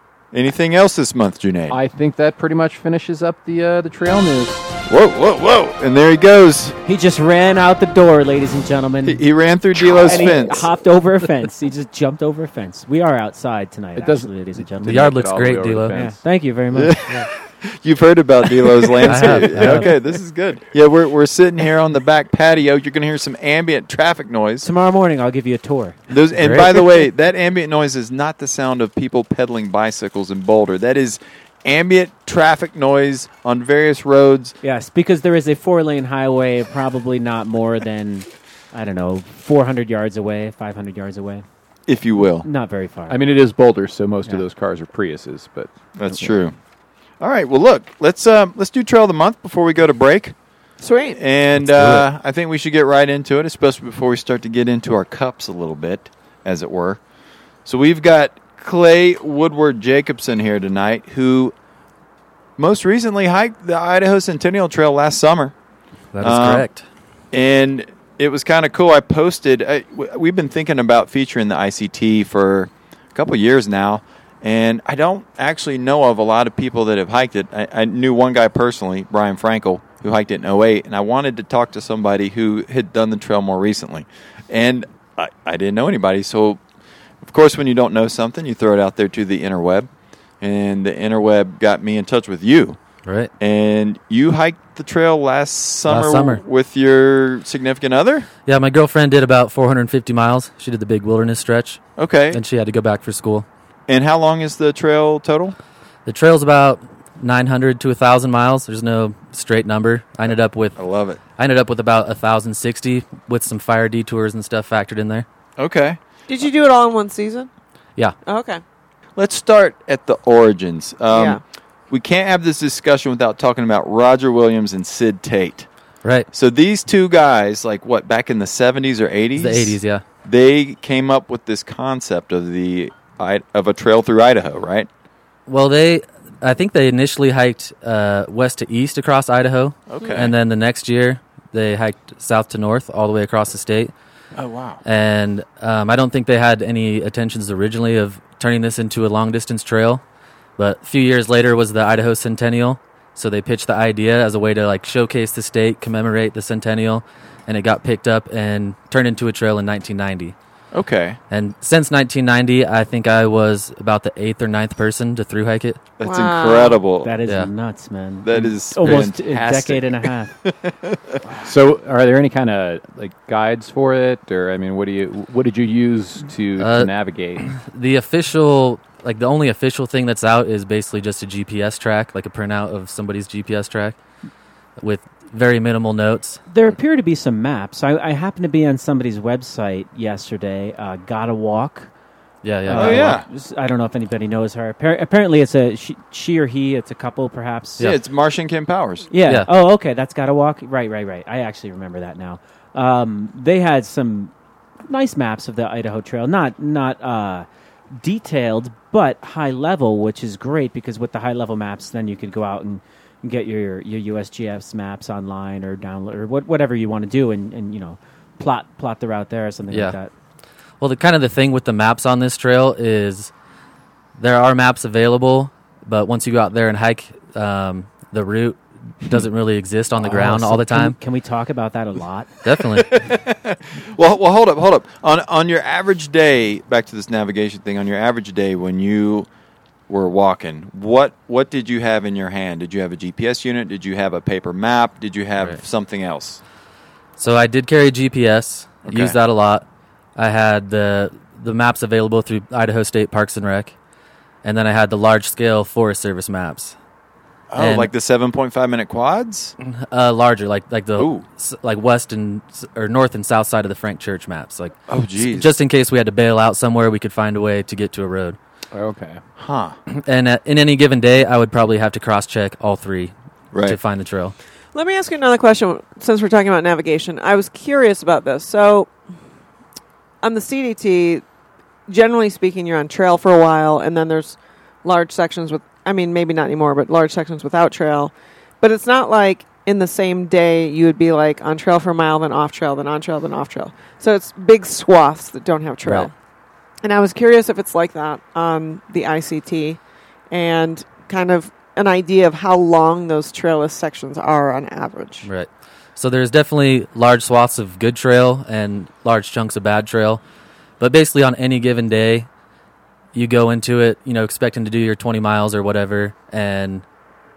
Anything else this month, Junaid? I think that pretty much finishes up the uh, the trail news. whoa, whoa, whoa! And there he goes. He just ran out the door, ladies and gentlemen. He, he ran through D'Lo's and he fence. hopped over a fence. He just jumped over a fence. We are outside tonight, It doesn't- actually, ladies and The gentlemen. yard Make it looks all the great, way over the D'Lo. Yeah, fence. thank you very much. Yeah. You've heard about D'Lo's landscape. I have. Okay, this is good. Yeah, we're, we're sitting here on the back patio. You're gonna hear some ambient traffic noise. Tomorrow morning, I'll give you a tour. Those, and Great. by the way, that ambient noise is not the sound of people pedaling bicycles in Boulder. That is ambient traffic noise on various roads. Yes, because there is a four lane highway, probably not more than, I don't know, 400 yards away, 500 yards away. if you will. Not very far. I mean, it is Boulder, so most Yeah. of those cars are Priuses, but That's true. All right. Well, look, let's um, let's do trail of the month before we go to break, Sweet. and uh, I think we should get right into it, especially before we start to get into our cups a little bit, as it were. So we've got Clay Woodward Jacobson here tonight, who most recently hiked the Idaho Centennial Trail last summer. That is Um, correct. and it was kind of cool. I posted. I, w- we've been thinking about featuring the ICT for a couple years now, and I don't actually know of a lot of people that have hiked it. I, I knew one guy personally, Brian Frankel, who hiked it in 08, and I wanted to talk to somebody who had done the trail more recently, and I, I didn't know anybody. So, of course, when you don't know something, you throw it out there to the interweb, and the interweb got me in touch with you Right. and you hiked the trail last summer, summer. with your significant other. Yeah, my girlfriend did about 450 miles. She did the big wilderness stretch, Okay, and and, she had to go back for school. how long is the trail total? The trail's about 900 to 1,000 miles. There's no straight number. I ended up with I love it. I ended up with about 1,060 with some fire detours and stuff factored in there. Okay, Did you do it all in one season? Yeah. Oh, okay. let's start at the origins. Um, Yeah. We can't have this discussion without talking about Roger Williams and Sid Tate. Right. So these two guys, like what, back in the seventies or eighties? It's the 80s, yeah. They came up with this concept of the I- of a trail through Idaho, right? Well, they, I think they initially hiked uh, west to east across Idaho. Okay. And then the next year, they hiked south to north all the way across the state. Oh wow. And um, I don't think they had any intentions originally of turning this into a long distance trail. But a few years later was the Idaho Centennial. So they pitched the idea as a way to like showcase the state, commemorate the centennial. And it got picked up and turned into a trail in 1990. Okay, And since 1990, I think I was about the eighth or ninth person to through hike it. that's Wow. incredible. that is Yeah. nuts, man. Mm. That is almost fantastic. a decade and a half. so are there any kind of like guides for it, or I mean, what do you what did you use to, Uh, to navigate? the official like the only official thing that's out is basically just a GPS track, like a printout of somebody's GPS track with very minimal notes. there appear to be some maps. I, I happened to be on somebody's website yesterday, uh, Gotta Walk. Yeah, yeah. Uh, Oh, yeah. I don't know if anybody knows her. Appar- apparently, it's a she, she or he. It's a couple, perhaps. Yeah, it's Marsh and Kim Powers. Yeah. Yeah. Oh, okay. That's got to walk. Right, right, right. I actually remember that now. Um, they had some nice maps of the Idaho Trail. Not not uh, detailed, but high level, which is great because with the high level maps, then you could go out and get your your USGS maps online or download or what, whatever you want to do, and, and you know plot plot the route there or something Yeah. like that. Well, the kind of the thing with the maps on this trail is there are maps available, but once you go out there and hike, um, the route doesn't really exist on the ground Oh, so all the can- time. Can we talk about that a lot? Definitely. Well, well, hold up, hold up. On on your average day, back to this navigation thing. On your average day, when you were walking, what what did you have in your hand? Did you have a GPS unit? Did you have a paper map? Did you have Right. something else? So I did carry GPS. Okay. Used that a lot. I had the the maps available through Idaho State Parks and Rec, and then I had the large scale Forest Service maps. Oh, And- like the seven point five minute quads. Uh, larger, like like the Ooh. s like west and s- or north and south side of the Frank Church maps. Like Oh, s- geez. just in case we had to bail out somewhere, we could find a way to get to a road. okay, Huh. And uh, in any given day, I would probably have to cross check all three to Right. find the trail. Let me ask you another question since we're talking about navigation. I was curious about this. So, on the CDT, generally speaking, you're on trail for a while, and then there's large sections with, I mean, maybe not anymore, but large sections without trail. But it's not like in the same day you would be like on trail for a mile, then off trail, then on trail, then off trail. So, it's big swaths that don't have trail. Right. um, And I was curious if it's like that on the ICT and kind of an idea of how long those trailless sections are on average. Right. So there's definitely large swaths of good trail and large chunks of bad trail. But basically, on any given day, you go into it, you know, expecting to do your 20 miles or whatever, and